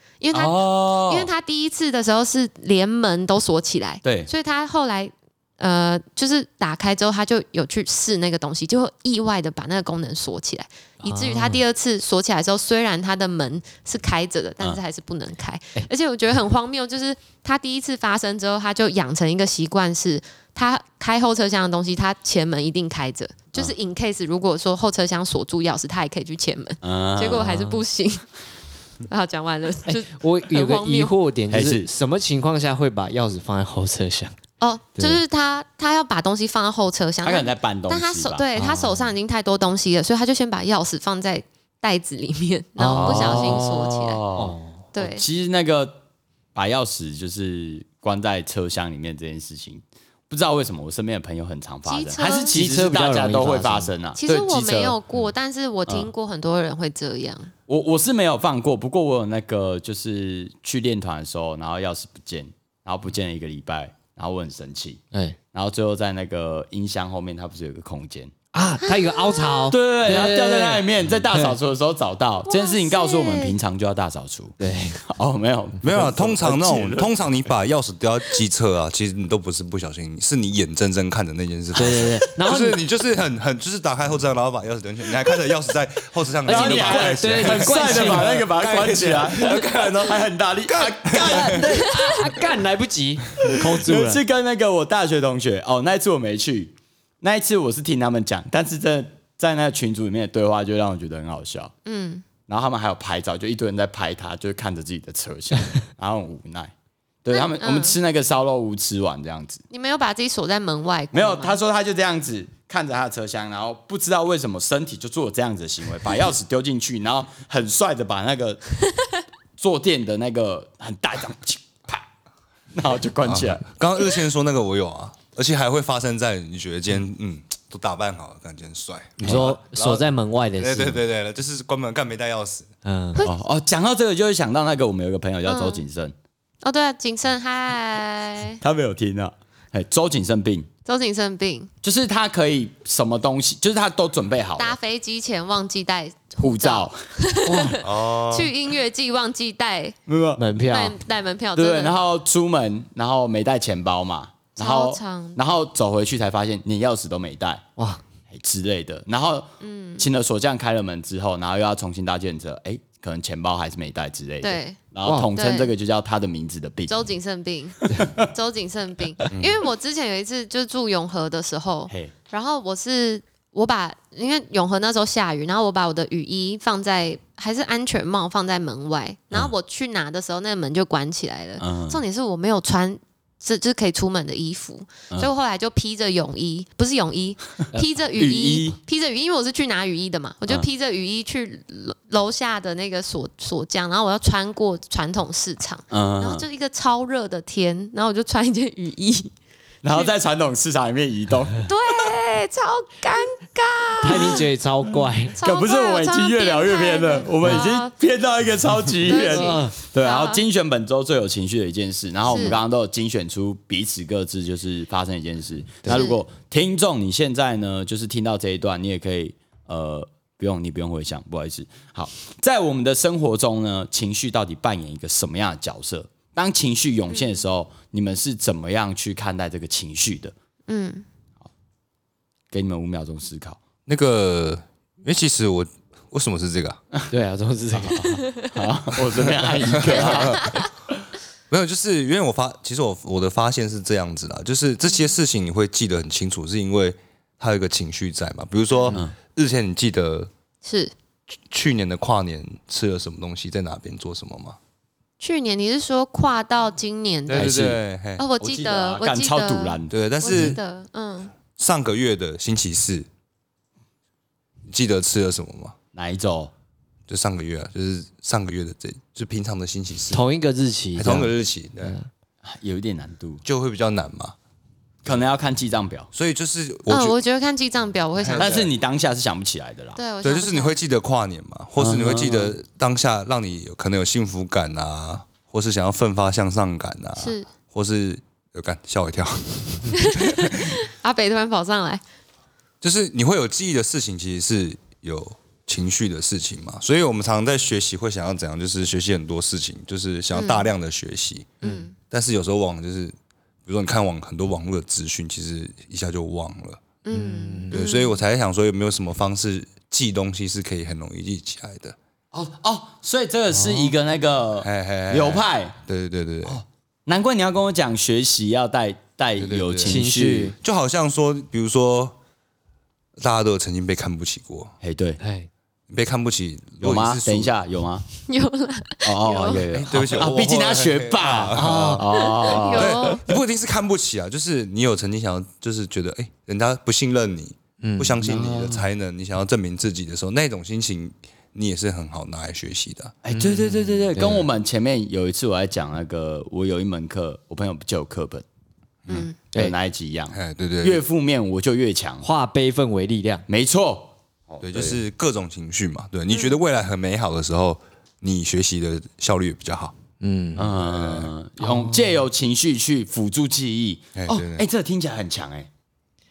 因为他、哦因为他第一次的时候是连门都锁起来，对，所以他后来呃，就是打开之后，他就有去试那个东西，就意外的把那个功能锁起来，啊以至于他第二次锁起来之后，虽然他的门是开着的，啊但是还是不能开。哎而且我觉得很荒谬，就是他第一次发生之后，他就养成一个习惯是。他开后车厢的东西，他前门一定开着，啊就是 in case 如果说后车厢锁住钥匙，他也可以去前门。嗯结果还是 不行。 好，讲完了，就哎我有个很荒疑谬惑点就还是，是什么情况下会把钥匙放在后车厢？哦，对就是他他要把东西放到后车厢，他可能在搬东西但吧，他手对他手上已经太多东西了，所以他就先把钥匙放在袋子里 面，然后不小心锁起来。哦，对，其实那个把钥匙就是关在车厢里面这件事情，不知道为什么我身边的朋友很常发生机，车还是其实是大家都会发生啊。其实对我没，机有车过，嗯但是我听过很多人会这样。我我是没有放过，不过我有那个就是去练团的时候，然后钥匙不见，然后不见了一个礼拜，然后我很生气，哎然后最后在那个音箱后面，它不是有一个空间？啊，它有个凹槽，对对对，然后掉在那里面，在大扫除的时候找到这件事情，告诉我们平常就要大扫除。对，哦，没有没有啊，通常那种通常你把钥匙丢到机车 啊，其实你都不是不小心，是你眼睁睁看着那件事。对对 对，然就后是你就是很很就是打开后车厢，然后把钥匙丢进去，你还看着钥匙在后车厢，然后你你就把还它盖起来对很帅的把那个把它关起来， 看到还很大力。干 啊干来不及，扣住有一了，次跟那个我大学同学，哦，那一次我没去，那一次我是听他们讲，但是在在那个群组里面的对话就让我觉得很好笑。嗯，然后他们还有拍照，就一堆人在拍他，就是看着自己的车 厢，然后很无奈。对他们，我们吃那个烧肉屋吃完这样子，你没有把自己锁在门外过吗？没有，他说他就这样子看着他的车厢，然后不知道为什么身体就做了这样子的行为，把钥匙丢进去，然后很帅的把那 个坐垫的那个很大一张啪，然后就关起来。刚刚日先说那个我有啊，而且还会发生在你觉得今天嗯都打扮好了，感觉很帅。你说锁在门外的对事，对对对，就是关门干没带钥匙，嗯，哦哦，讲到这个就会想到那个我们有一个朋友叫周景胜，哦，对啊，谨慎嗨，他没有听啊。哎，周景胜病周谨慎病，就是他可以什么东西，就是他都准备好搭哦了，飞机前忘记带，护照，去音乐季忘记带没有门带票带门票，对真不的对？然后出门，然后没带钱包嘛，然后超长然后走回去才发现你钥匙都没带，哇，哎之类的。然后，嗯，请了锁匠开了门之后，然后又要重新搭建车，哎，可能钱包还是没带之类的。对。然后统称对这个就叫他的名字的病。周谨慎 病，周谨慎病，因为我之前有一次就是住永和的时候，嘿，然后我是我把因为永和那时候下雨，然后我把我的雨衣放在还是安全帽放在门外，然后我去拿的时候，那个门就关起来了。嗯重点是我没有穿。这就是可以出门的衣服，嗯所以我后来就披着泳衣，不是 泳衣，披着雨雨衣衣，嗯披着雨衣，因为我是去拿雨衣的嘛，我就披着雨衣去楼楼下的那个锁锁匠，然后我要穿过传统市场，嗯，然后就一个超热的天，然后我就穿一件雨 衣，然后在传统市场里面移动，对，超尴尬。他理解超怪。可不是，我们已经越聊越偏了，我们已对经啊偏到一个超级远对了。嗯，对，啊然后精选本周最有情绪的一件事，然后我们是刚刚都有精选出彼此各自就是发生一件事。那是如果听众你现在呢，就是听到这一段，你也可以呃，不用你不用回想，不好意思。好，在我们的生活中呢，情绪到底扮演一个什么样的角色？当情绪涌现的时候，你们是怎么样去看待这个情绪的？嗯，好，给你们五秒钟思考。那个，因为其实我为什么是这个、啊？对啊，总之这个。好， 我随便按一个啊。没有，就是因为我发，其实我我的发现是这样子啦，就是这些事情你会记得很清楚，是因为它有一个情绪在嘛。比如说、嗯日前你记得是去年的跨年吃了什么东西，在哪边做什么吗？去年你是说跨到今年的？对还对是对，嘿哦，我我啊记得，我干记超得，堵然的，对，但我记是得，嗯，上个月的星期四，你记得吃了什么吗？哪一种？就上个月啊，就是上个月的这，就平常的星期四，同一个嗯日期，哎同个日期，对，有一点难嗯度，就会比较难嘛。可能要看记账表。所以就是我嗯，觉我觉得看记账表我会想起，但是你当下是想不起来的啦。对，我对，想就是起你来会记得跨年嘛，或是你会记得当下让你有可能有幸福感啊，或是想要奋发向上感啊，是或是有感吓我一跳， 阿北突然跑上来，就是你会有记忆的事情，其实是有情绪的事情嘛。所以我们常常在学习会想要怎样，就是学习很多事情，就是想要大量的学习。嗯，但是有时候往往就是，比如说你看网很多网络的资讯，其实一下就忘了。嗯，对，所以我才想说有没有什么方式记东西是可以很容易记起来的。哦哦，所以这个是一个那个嘿嘿嘿流派，对对对对对。难怪你要跟我讲学习要带带对有对情情绪绪。就好像说，比如说，大家都有曾经被看不起过，哎，对，哎，被看不起有吗如果你是？属等一，下，有吗？有啦，哦哦，有有，哎有对不起啊，我毕竟他学霸哦，有，哎 你不一定是看不起啊，就是你有曾经想要，就是觉得哎、人家不信任你，嗯不相信你的才能，你想要证明自己的时候，那种心情你也是很好拿来学习的。啊哎，对对对对对，跟我们前面有一次我在讲那个，我有一门课，我朋友就有课本，嗯，对，对哪一集一样，哎，对对越对，负面我就越强，化悲愤为力量，没错，对，嗯就是各种情绪嘛。对，你觉得未来很美好的时候，你学习的效率也比较好。嗯，用借由情绪去辅助记忆。哎哦对，对哎，这听起来很强哎。